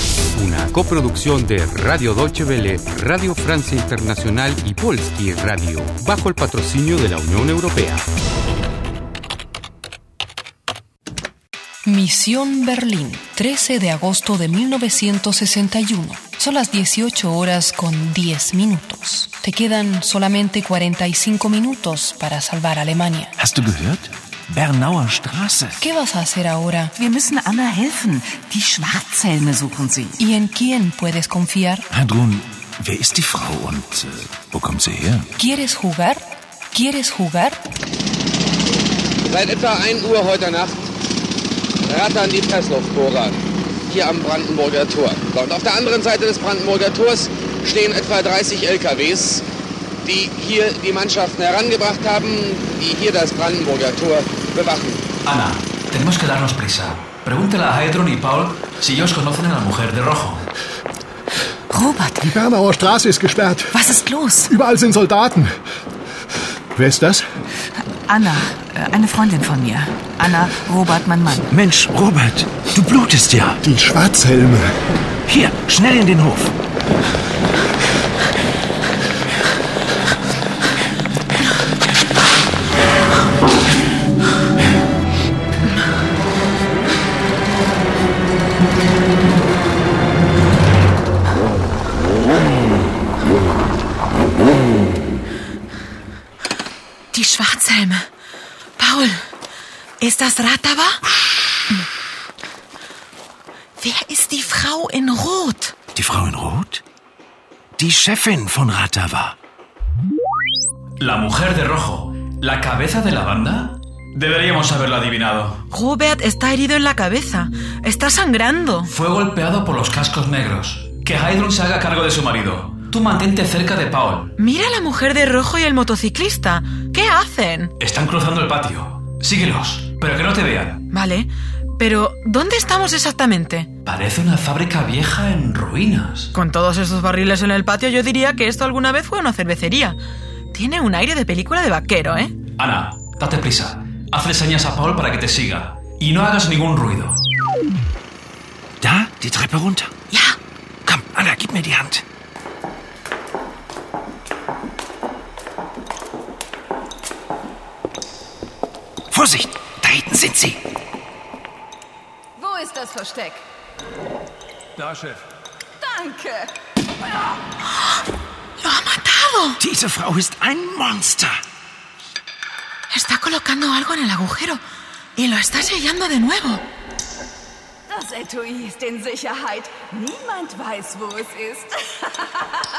Una coproducción de Radio Deutsche Welle, Radio Francia Internacional y Polski Radio, bajo el patrocinio de la Unión Europea. Misión Berlín, 13 de agosto de 1961. Son las 18 horas con 10 minutos. Te quedan solamente 45 minutos para salvar Alemania. Hast du gehört? Bernauer Straße. ¿Qué vas a hacer ahora? Wir müssen Anna helfen. Die Schwarzhelme suchen sie. ¿Y en quién puedes confiar? Hadrun, wer ist die Frau und äh, wo kommt sie her? ¿Quieres jugar? ¿Quieres jugar? Seit etwa 1 Uhr heute Nacht rattern die Pressluftbohrer hier am Brandenburger Tor. So, Und auf der anderen Seite des Brandenburger Tors stehen etwa 30 LKWs, die hier die Mannschaften herangebracht haben, die hier das Brandenburger Tor bewachen. Ana, tenemos que darnos prisa. Pregúntela a Hedron y Paul si ellos conocen a la mujer de rojo. Robert, Die Bernauer Straße ist gesperrt. was ist los? Überall sind Soldaten. Wer ist das? Anna, äh, eine Freundin von mir. Anna, Robert, mein Mann. Mensch, Robert, du blutest ja. Die Schwarzhelme. Hier, schnell in den Hof. Die Schwarzhelme. Paul, ist das Ratava? Wer ist die Frau in Rot? Die Frau in Rot? Die Chefin von Ratava. ¿La mujer de rojo? ¿La cabeza de la banda? Deberíamos haberlo adivinado. Robert está herido en la cabeza. Está sangrando. Fue golpeado por los cascos negros. Que Hedron se haga cargo de su marido. Tú mantente cerca de Paul. Mira a la mujer de rojo y el motociclista. ¿Qué hacen? Están cruzando el patio. Síguelos, pero que no te vean. Vale, pero ¿dónde estamos exactamente? Parece una fábrica vieja en ruinas. Con todos esos barriles en el patio, yo diría que esto alguna vez fue una cervecería. Tiene un aire de película de vaquero, ¿eh? Ana, date prisa. Hazle señas a Paul para que te siga. Y no hagas ningún ruido. Da, die Treppe runter. Ja, Komm, Anna, gib mir die Hand. Vorsicht, da hinten sind sie. Wo ist das Versteck? Da, Chef. Danke. lo ha matado. Diese Frau ist ein Monster. Está colocando algo en el agujero y lo está sellando de nuevo. Das Etui ist in Sicherheit. Niemand weiß, wo es ist.